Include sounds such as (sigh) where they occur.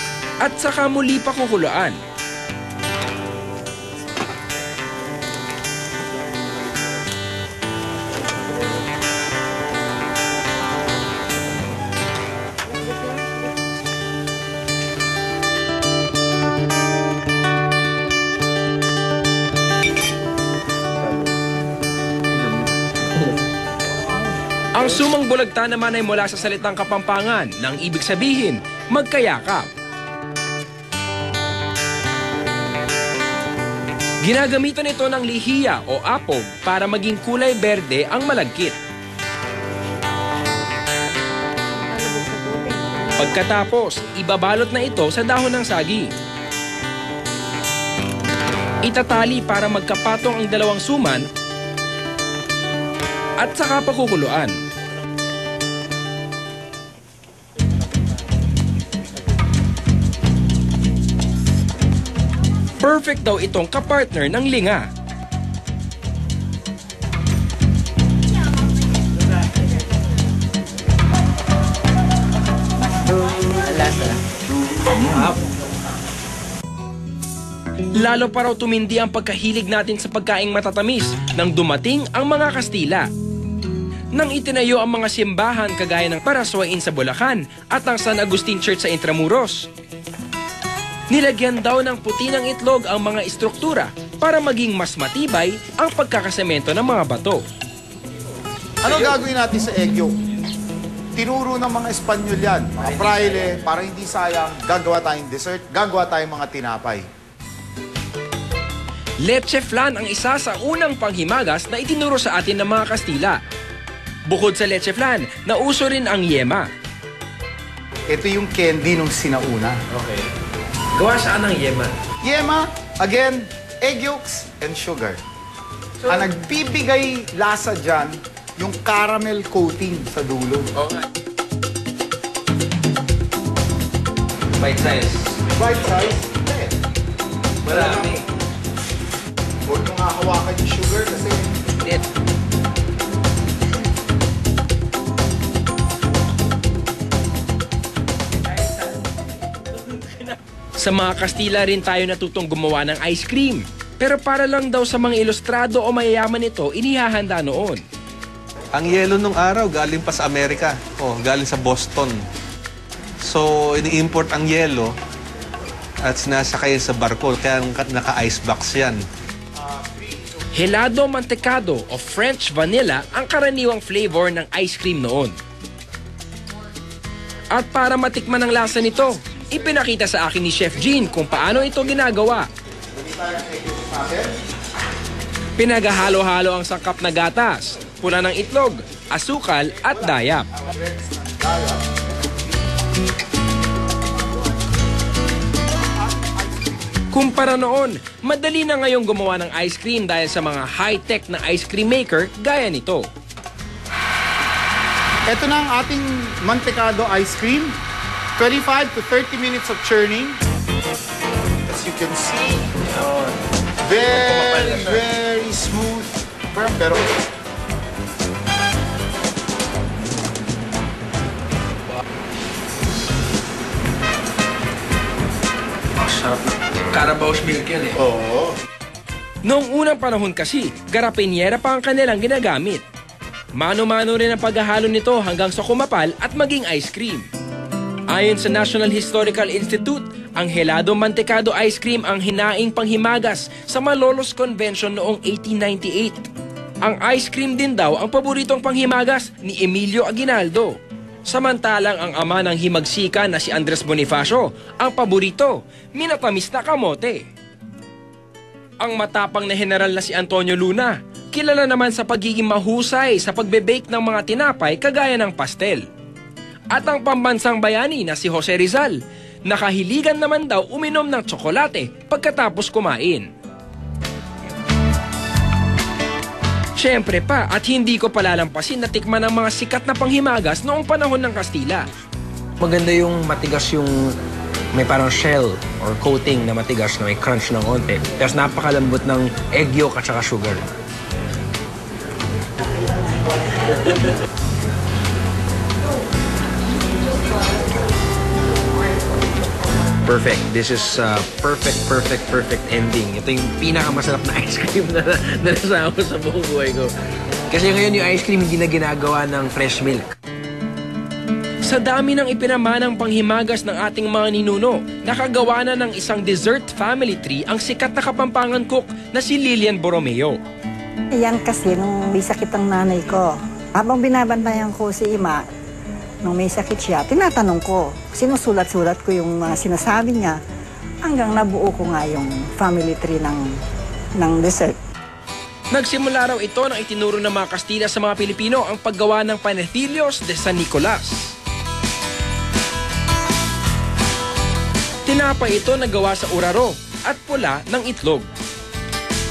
At saka muli pakukulaan. Ang sumang bulagta naman ay mula sa salitang kapampangan nang ibig sabihin, magkayakap. Ginagamitan ito ng lihiya o apog para maging kulay berde ang malagkit. Pagkatapos, ibabalot na ito sa dahon ng sagi. Itatali para magkapatong ang dalawang suman at saka pakukuluan. Perfect daw itong kapartner ng linga. Lalo pa raw tumindi ang pagkahilig natin sa pagkaing matatamis nang dumating ang mga Kastila. Nang itinayo ang mga simbahan kagaya ng Paraswain sa Bulacan at ang San Agustin Church sa Intramuros. Nilagyan daw ng puti ng itlog ang mga istruktura para maging mas matibay ang pagkakasemento ng mga bato. Ano gagawin natin sa egg yolk? Tinuro ng mga Espanyol yan, mga fraile, para hindi sayang, gagawa tayong dessert, gagawa tayong mga tinapay. Leche flan ang isa sa unang panghimagas na itinuro sa atin ng mga Kastila. Bukod sa leche flan, nauso rin ang yema. Ito yung candy nung sinauna. Okay. Gawa saan ng yema? Yema, again, egg yolks and sugar. Ang nagbibigay lasa dyan, yung caramel coating sa dulo. Nga. Bite size. Right size? Hindi. Marami. Huwag nyo nga hawakan yung sugar kasi Sa mga Kastila rin tayo natutong gumawa ng ice cream. Pero para lang daw sa mga ilustrado o mayayaman ito, inihahanda noon. Ang yelo nung araw galing pa sa Amerika. Oh, galing sa Boston. So, ini-import ang yelo at sinasakay sa barko. Kaya naka-ice box yan. Helado mantecado o French vanilla ang karaniwang flavor ng ice cream noon. At para matikman ang lasa nito, Ipinakita sa akin ni Chef Jean kung paano ito ginagawa. Pinaghahalo-halo ang sangkap na gatas, pula ng itlog, asukal at dayap. Kumpara noon, madali na ngayong gumawa ng ice cream dahil sa mga high-tech na ice cream maker gaya nito. Ito na ang ating mantecado ice cream. 25 to 30 minutes of churning. As you can see, very, very smooth. Firm, pero Carabao's milk yan eh. Oo. Noong unang panahon kasi, garapinyera pa ang kanilang ginagamit. Mano-mano rin ang paghahalo nito hanggang sa kumapal at maging ice cream. Ayon sa National Historical Institute, ang helado mantekado ice cream ang hinaing panghimagas sa Malolos Convention noong 1898. Ang ice cream din daw ang paboritong panghimagas ni Emilio Aguinaldo. Samantalang ang ama ng himagsika na si Andres Bonifacio, ang paborito, minatamis na kamote. Ang matapang na general na si Antonio Luna, kilala naman sa pagiging mahusay sa pagbe-bake ng mga tinapay kagaya ng pastel. At ang pambansang bayani na si Jose Rizal, nakahiligan naman daw uminom ng tsokolate pagkatapos kumain. Siyempre pa at hindi ko palalampasin na tikman ng mga sikat na panghimagas noong panahon ng Kastila. Maganda yung matigas yung may parang shell or coating na matigas na may crunch ng onte. Tapos napakalambot ng egg yolk at saka sugar. Perfect. This is uh, perfect, perfect, perfect ending. Ito yung pinakamasarap na (laughs) ice cream na, na nasama ko sa buong buhay ko. Kasi ngayon yung ice cream hindi na ginagawa ng fresh milk. Sa dami ng ipinamanang panghimagas ng ating mga ninuno, nakagawa na ng isang dessert family tree ang sikat na kapampangan cook na si Lilian Borromeo. Yan kasi nung may sakit ang nanay ko. Habang binabantayan ko si Ima, nung may sakit siya, tinatanong ko, sinusulat-sulat ko yung mga sinasabi niya, hanggang nabuo ko nga yung family tree ng, ng dessert. Nagsimula raw ito nang itinuro ng mga Kastila sa mga Pilipino ang paggawa ng Panecillos de San Nicolas. Tinapay ito na gawa sa uraro at pula ng itlog.